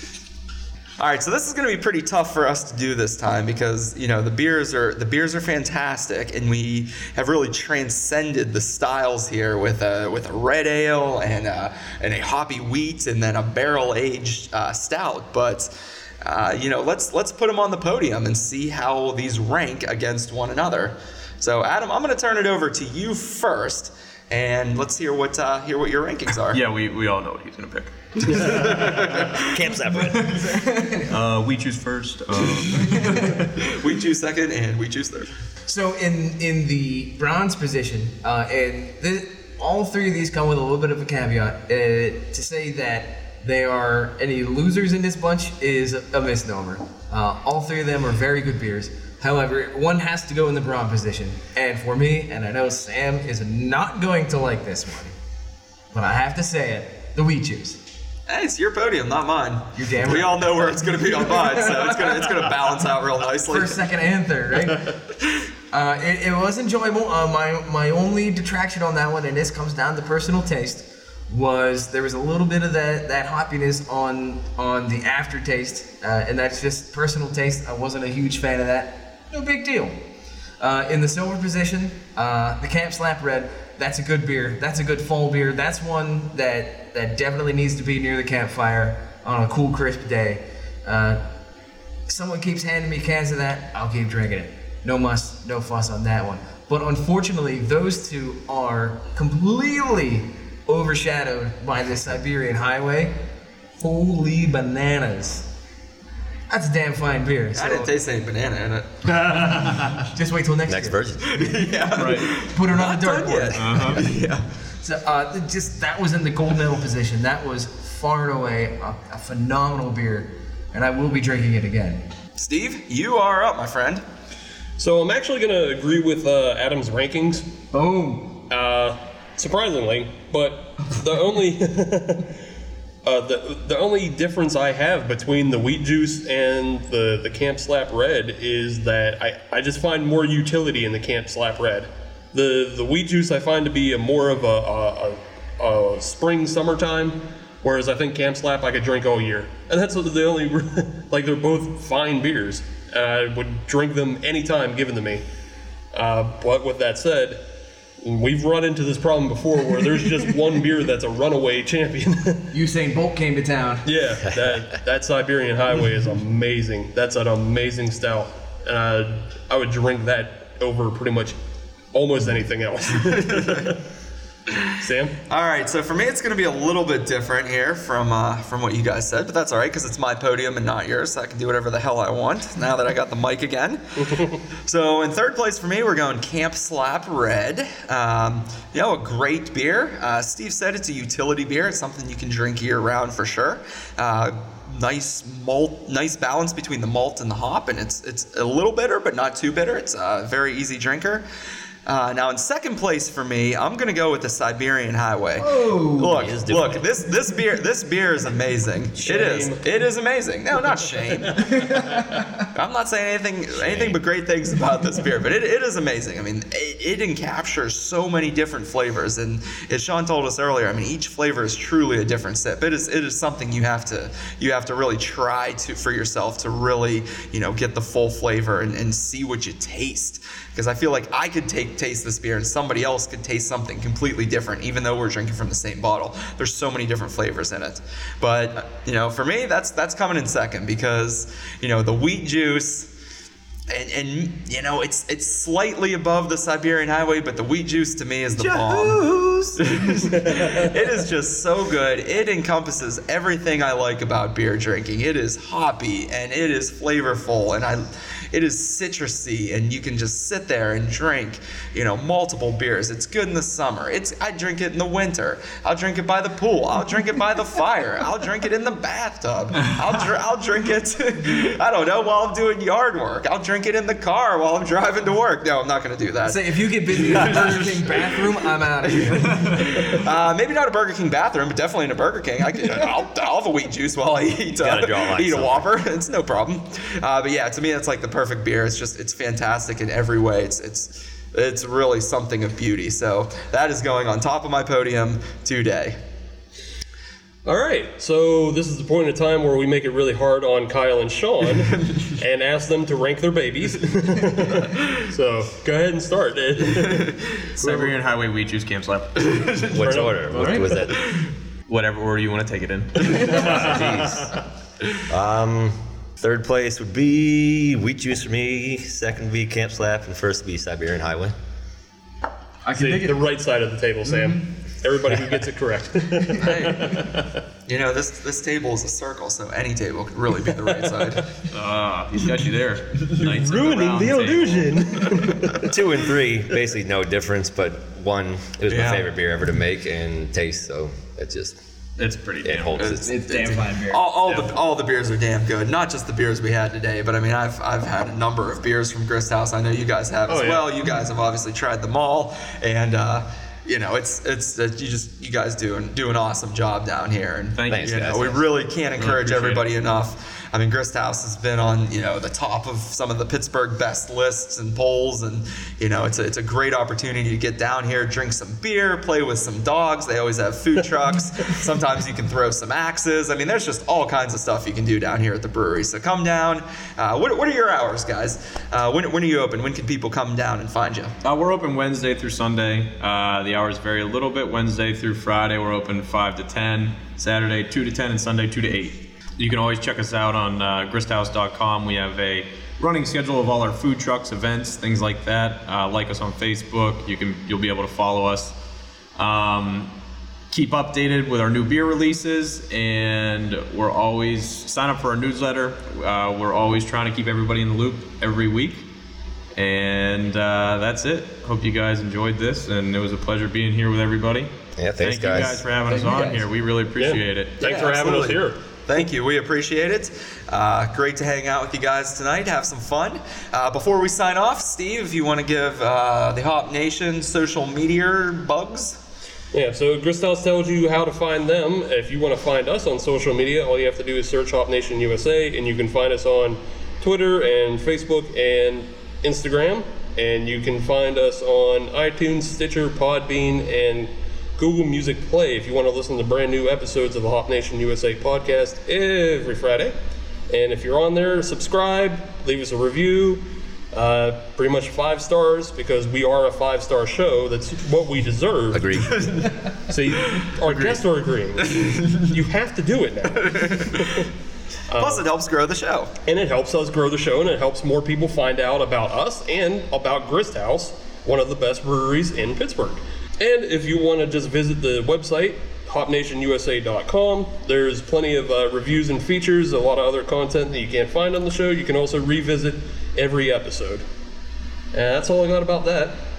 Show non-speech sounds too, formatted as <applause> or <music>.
All right, so this is going to be pretty tough for us to do this time because you know the beers are the beers are fantastic, and we have really transcended the styles here with a with a red ale and a, and a hoppy wheat and then a barrel aged uh, stout. But uh, you know, let's let's put them on the podium and see how these rank against one another. So, Adam, I'm going to turn it over to you first, and let's hear what uh, hear what your rankings are. Yeah, we, we all know what he's gonna pick. <laughs> Camp Slap Red. <laughs> Uh, wheat juice first. Um, <laughs> Wheat juice second, and wheat juice third. So in in the bronze position, uh, and the, all three of these come with a little bit of a caveat. Uh, to say that they are any losers in this bunch is a misnomer. Uh, all three of them are very good beers. However, one has to go in the bronze position, and for me, and I know Sam is not going to like this one, but I have to say it: the wheat juice. Hey, it's your podium, not mine. You're damn We all know where it's going to be on mine, so it's going to it's going to balance out real <laughs> nicely. First, second, and third, right? <laughs> uh, it, it was enjoyable. Uh, my my only detraction on that one, and this comes down to personal taste, was there was a little bit of that that hoppiness on on the aftertaste, uh, and that's just personal taste. I wasn't a huge fan of that. No big deal. Uh, in the silver position, uh, the Camp Slap Red. That's a good beer. That's a good fall beer. That's one that that definitely needs to be near the campfire on a cool, crisp day. Uh, someone keeps handing me cans of that, I'll keep drinking it. No muss, no fuss on that one. But unfortunately, those two are completely overshadowed by the Siberian Highway. Holy bananas. That's a damn fine beer. I didn't taste any banana in it. <laughs> just wait till next, Next year. version. <laughs> Put it on the Done dartboard. yet. yeah. So uh, just that was in the gold medal position. That was far and away a, a phenomenal beer, and I will be drinking it again. Steve, you are up, my friend. So I'm actually going to agree with uh, Adam's rankings. Boom. Uh, surprisingly, but the only <laughs> uh, the the only difference I have between the wheat juice and the the Camp Slap Red is that I, I just find more utility in the Camp Slap Red. The the wheat juice I find to be a more of a, a, a, spring summertime, whereas I think Camp Slap I could drink all year, and that's the only <laughs> like they're both fine beers. I would drink them anytime given to me. Uh, but with that said, we've run into this problem before where there's just <laughs> one beer that's a runaway champion. <laughs> Usain Bolt came to town. yeah, that that Siberian Highway is amazing. That's an amazing stout, and I, I would drink that over pretty much almost anything else. <laughs> Sam? All right, so for me, it's going to be a little bit different here from uh, from what you guys said, but that's all right because it's my podium and not yours, so I can do whatever the hell I want now that I got the mic again. <laughs> so in third place for me, we're going Camp Slap Red. Um, you know, a great beer. Uh, Steve said it's a utility beer. It's something you can drink year round for sure. Uh, nice malt, nice balance between the malt and the hop, and it's it's a little bitter, but not too bitter. It's a very easy drinker. Uh, now in second place for me, I'm gonna go with the Siberian Highway. look, look, it. this this beer this beer is amazing. It is. It is amazing. No, not shame. <laughs> I'm not saying anything anything but great things about this beer, but it, it is amazing. I mean, it, it encaptures so many different flavors, and as Sean told us earlier, I mean, each flavor is truly a different sip. It is it is something you have to you have to really try to for yourself to really you know get the full flavor and, and see what you taste. Because I feel like I could take taste this beer and somebody else could taste something completely different, even though we're drinking from the same bottle. There's so many different flavors in it. But you know, for me, that's that's coming in second because you know the wheat juice. And, and you know it's it's slightly above the Siberian Highway, but the wheat juice to me is the bomb. <laughs> it is just so good. It encompasses everything I like about beer drinking. It is hoppy and it is flavorful and I it is citrusy and you can just sit there and drink, you know, multiple beers. It's good in the summer. It's I drink it in the winter. I'll drink it by the pool. I'll drink it by the fire. I'll drink it in the bathtub. I'll dr- I'll drink it <laughs> I don't know while I'm doing yard work. I'll drink it in the car while I'm driving to work. No, I'm not going to do that. Say, if you get busy in the Burger King bathroom, I'm out of here. <laughs> Uh, maybe not a Burger King bathroom, but definitely in a Burger King. I could, I'll, I'll have a wheat juice while I <laughs> eat, uh, Gotta draw a eat a. Whopper. <laughs> It's no problem. Uh, but yeah, to me, it's like the perfect beer. It's just it's fantastic in every way. It's it's it's really something of beauty. So that is going on top of my podium today. All right, so this is the point in time where we make it really hard on Kyle and Sean <laughs> and ask them to rank their babies. <laughs> so go ahead and start. Dude. <laughs> Siberian Highway Wheat Juice Camp Slap. Which order? What was that? Whatever order you want to take it in. Jeez. Um, third place would be Wheat Juice for me. Second would be Camp Slap, and first would be Siberian Highway. I can See, dig the right side of the table, Sam. Everybody who gets it correct. <laughs> Hey, you know this this table is a circle, so any table could really be the right <laughs> side. Ah, he's got you there. Knights of round table. <laughs> Two and three, basically no difference, but one, it was Yeah. my favorite beer ever to make and taste, so it just It's pretty it damn holds good. its. It's damn fine beer. All, all the all the beers are damn good. Not just the beers we had today, but I mean, I've I've had a number of beers from Grist House. I know you guys have as Oh, yeah. well. You guys have obviously tried them all, and uh, you know, it's it's uh, you just you guys do an, do an awesome job down here. And Thank you know, we really can't encourage appreciate everybody enough. I mean, Grist House has been on you know the top of some of the Pittsburgh best lists and polls, and you know it's a, it's a great opportunity to get down here, drink some beer, play with some dogs. They always have food trucks. <laughs> Sometimes you can throw some axes. I mean, there's just all kinds of stuff you can do down here at the brewery. So come down. Uh, what, what are your hours, guys? Uh, when, when are you open? When can people come down and find you? Uh, we're open Wednesday through Sunday. Uh, the hours vary a little bit. Wednesday through Friday, we're open 5 to 10. Saturday, 2 to 10, and Sunday, 2 to 8. You can always check us out on uh, gristhouse.com. We have a running schedule of all our food trucks, events, things like that. Uh, like us on Facebook. You can you'll be able to follow us. Um, keep updated with our new beer releases, and we're always sign up for our newsletter. Uh, we're always trying to keep everybody in the loop every week. And uh, that's it. Hope you guys enjoyed this, and it was a pleasure being here with everybody. Yeah, thanks, Thank guys. you guys for having us Thank you on guys. here. We really appreciate it. Thanks Yeah, for having us here. Thank you. We appreciate it. Uh, great to hang out with you guys tonight. Have some fun. Uh, before we sign off, Steve, if you want to give uh, the Hop Nation social media bugs. Yeah, so Grist House tells you how to find them. If you want to find us on social media, all you have to do is search Hop Nation USA, and you can find us on Twitter and Facebook and Instagram. And you can find us on iTunes, Stitcher, Podbean, and Google Music Play if you want to listen to brand new episodes of the Hop Nation USA podcast every Friday. And if you're on there, subscribe, leave us a review. Uh, pretty much five stars because we are a five star show. That's what we deserve. Agreed. <laughs> See, our guests are agreeing. you have to do it now. <laughs> Plus, it helps grow the show. And it helps us grow the show and it helps more people find out about us and about Grist House, one of the best breweries in Pittsburgh. And if you want to just visit the website, hopnationusa.com, there's plenty of uh, reviews and features, a lot of other content that you can't find on the show. You can also revisit every episode. And that's all I got about that.